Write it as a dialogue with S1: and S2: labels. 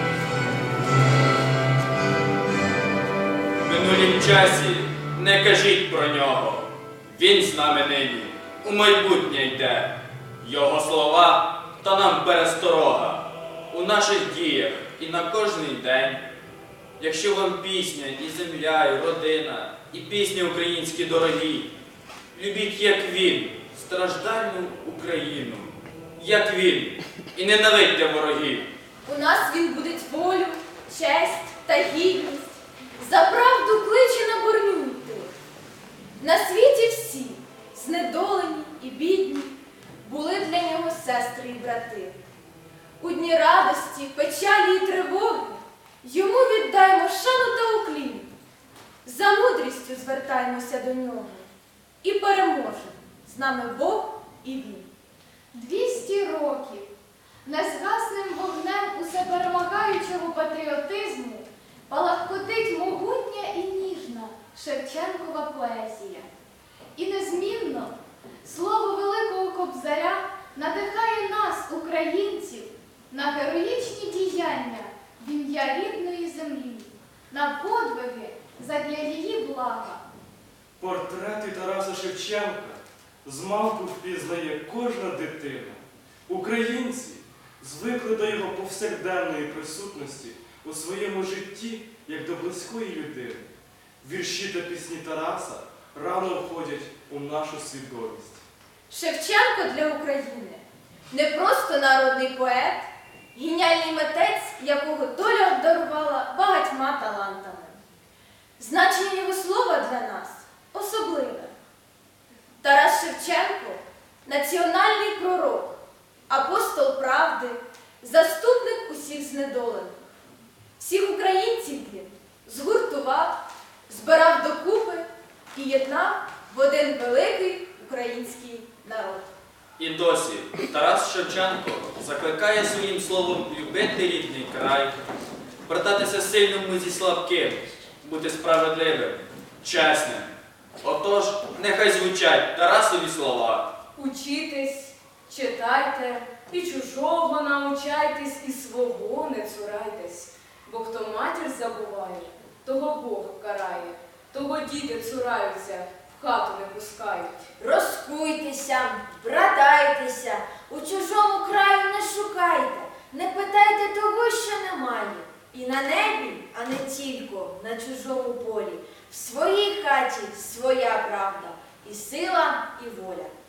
S1: В минулім часі не кажіть про нього. Він з нами нині, у майбутнє йде. Його слова та нам пересторога у наших діях і на кожний день. Якщо вам пісня, і земля, і родина, і пісні українські дорогі, любіть, як він, страждальну Україну, як він, і ненавидьте ворогів.
S2: У нас він будить волю, честь та гідність. За правду кличе на борню. На світі всі, знедолені і бідні, були для нього сестри і брати. У дні радості, печалі мудрістю звертаймося до нього і переможе з нами Бог і він.
S3: Двісті років незгасним вогнем усеперемагаючого патріотизму палахкотить могутня і ніжна Шевченкова поезія. І незмінно слово Великого Кобзаря надихає нас, українців, на героїчні діяння в ім'я рідної землі, на подвиги задля її блага.
S4: Портрети Тараса Шевченка змалку впізнає кожна дитина. Українці звикли до його повсякденної присутності у своєму житті як до близької людини. Вірші та пісні Тараса рано входять у нашу свідомість.
S2: Шевченко для України не просто народний поет, геніальний митець, якого доля обдарувала багатьма талантами. Значення його слова для нас особливе. Тарас Шевченко національний пророк, апостол правди, заступник усіх знедолених. Всіх українців він згуртував, збирав докупи і єднав в один великий український народ.
S1: І досі Тарас Шевченко закликає своїм словом любити рідний край, брататися сильному зі слабким, бути справедливим, чесним. Отож, нехай звучать Тарасові слова.
S5: Учітесь, читайте, і чужого научайтесь, і свого не цурайтесь. Бо хто матір забуває, того Бог карає, того діти цураються, в хату не пускають.
S2: Розкуйтеся, братайтеся, у чужому краю не шукайте, не питайте того, що немає. І на небі, а не тільки на чужому полі. В своїй хаті своя правда, і сила, і воля.